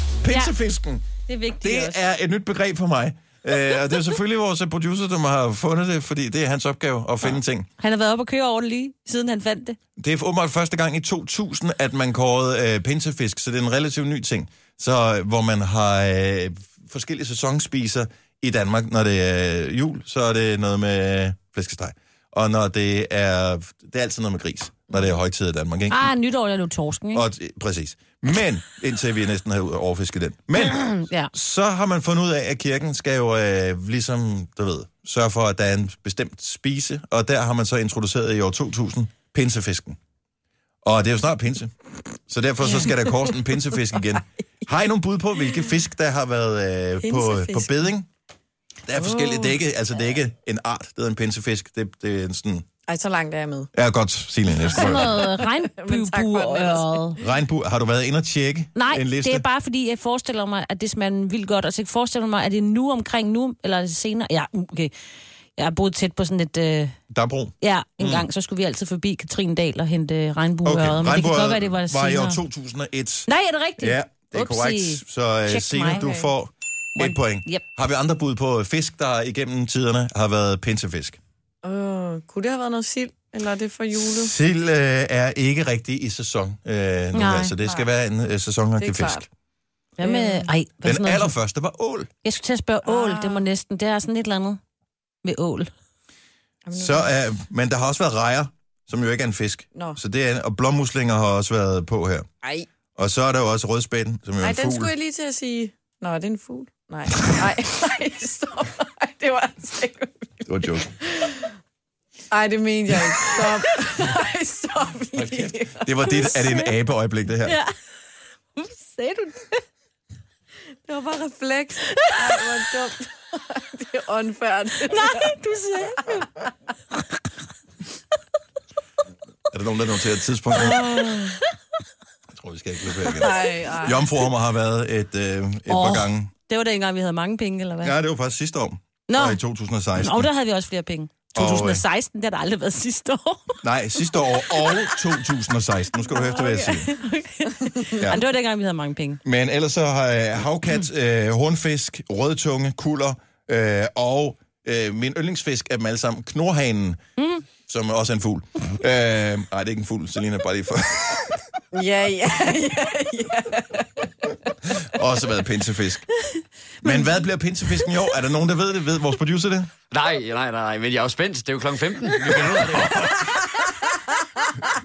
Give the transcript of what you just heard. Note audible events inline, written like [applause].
Pinsefisken, Det er vigtigt det også. er et nyt begreb for mig. Øh, og det er selvfølgelig vores producer, der har fundet det, fordi det er hans opgave at finde ting. Han har været oppe og køre over det lige, siden han fandt det. Det er åbenbart første gang i 2000, at man kårede øh, pinsefisk, så det er en relativt ny ting. Så øh, hvor man har øh, forskellige sæsonspiser i Danmark. Når det er øh, jul, så er det noget med øh, flæskesteg. Og når det er... Det er altid noget med gris, når det er højtid i Danmark, ikke? Ah, nytår er nu torsken, ikke? Og, øh, præcis. Men, indtil vi næsten har overfisket den. Men, [clears throat] Ja. så har man fundet ud af, at kirken skal jo øh, ligesom, du ved, sørge for, at der er en bestemt spise, og der har man så introduceret i år 2000 pinsefisken. Og det er jo snart pinse, så derfor så skal der korsen en pinsefisk [laughs] igen. Har I nogen bud på, hvilke fisk, der har været øh, på, Pinsefisk. på beding? Der er forskellige, det er ikke, altså det er ikke en art, det er en pinsefisk, det, det er en sådan, Ej, så langt er jeg med. ja godt, Signe næste. [laughs] Sådan noget Men tak for den regnbueburet. Regnbu, har du været inde og tjekke Nej, en liste? det er bare fordi, jeg forestiller mig, at det smager den vildt godt. Og så forestiller mig, at det er nu omkring nu, eller er det senere. Ja, mm, okay. Jeg har boet tæt på sådan et... Øh, Dabro. ja, en mm. gang, så skulle vi altid forbi Katrindal og hente regnbueøret. Okay, men det kan godt være, det var, var, var i senere. år 2001. Nej, er det rigtigt? Ja, det er Upsi. korrekt. Så uh, Check Signe, mig. du får et point. Yep. Har vi andre bud på fisk, der igennem tiderne har været pinsefisk? Åh, kunne det have været noget sild? Eller er det for julet? Sild uh, er ikke rigtig i sæson uh, nu, Nej, her, så det skal være en uh, sæsonagtig Det er fisk. klart. Hvad med... Ej, hvad er sådan Den noget? allerførste var ål. Jeg skulle til at spørge ål, det må næsten... Det er sådan et eller andet med ål. Så, uh, men der har også været rejer, som jo ikke er en fisk. Nå. Så det er, og blommuslinger har også været på her. Ej, Og så er der jo også rødspætten, som jo er Ej en den skulle fugl. jeg lige til at sige. Nå, er det en fugl? Nej, nej, [laughs] nej, stop. Ej, det var altså ikke... Det var en joke. Ej, det mente jeg ikke. Stop. Ej, stop lige. Det var dit, er det en abeøjeblik, det her? Ja. Ups, sagde du det? Det var bare refleks. Ej, hvor dumt. Det er åndfærdigt. Nej, du sagde det. Er der nogen, der noterer et tidspunkt? nu? jeg tror, vi skal ikke løbe her igen. Ej, ej. Jomfruhummer har været et, øh, et par Åh. gange. Det var dengang, vi havde mange penge, eller hvad? Ja, det var faktisk sidste år. Nå. Og i 2016. Og der havde vi også flere penge. Og, øh, 2016, det har der aldrig været sidste år. Nej, sidste år og 2016. Nu skal du høre efter, hvad jeg siger. Ja. [laughs] Men det var dengang, vi havde mange penge. Men ellers så har jeg havkat, øh, hornfisk, rødtunge, kuller øh, og øh, min yndlingsfisk af dem alle sammen, knorhanen, mm. som også er en [laughs] fugl. øh, nej, det er ikke en fugl, Selina, bare lige for. Ja, ja, ja. også været pinsefisk. Men hvad bliver pinsefisken i år? Er der nogen, der ved det? Ved vores producer det? Nej, nej, nej, nej, men jeg er jo spændt. Det er jo klokken 15. Vi finder ud af det.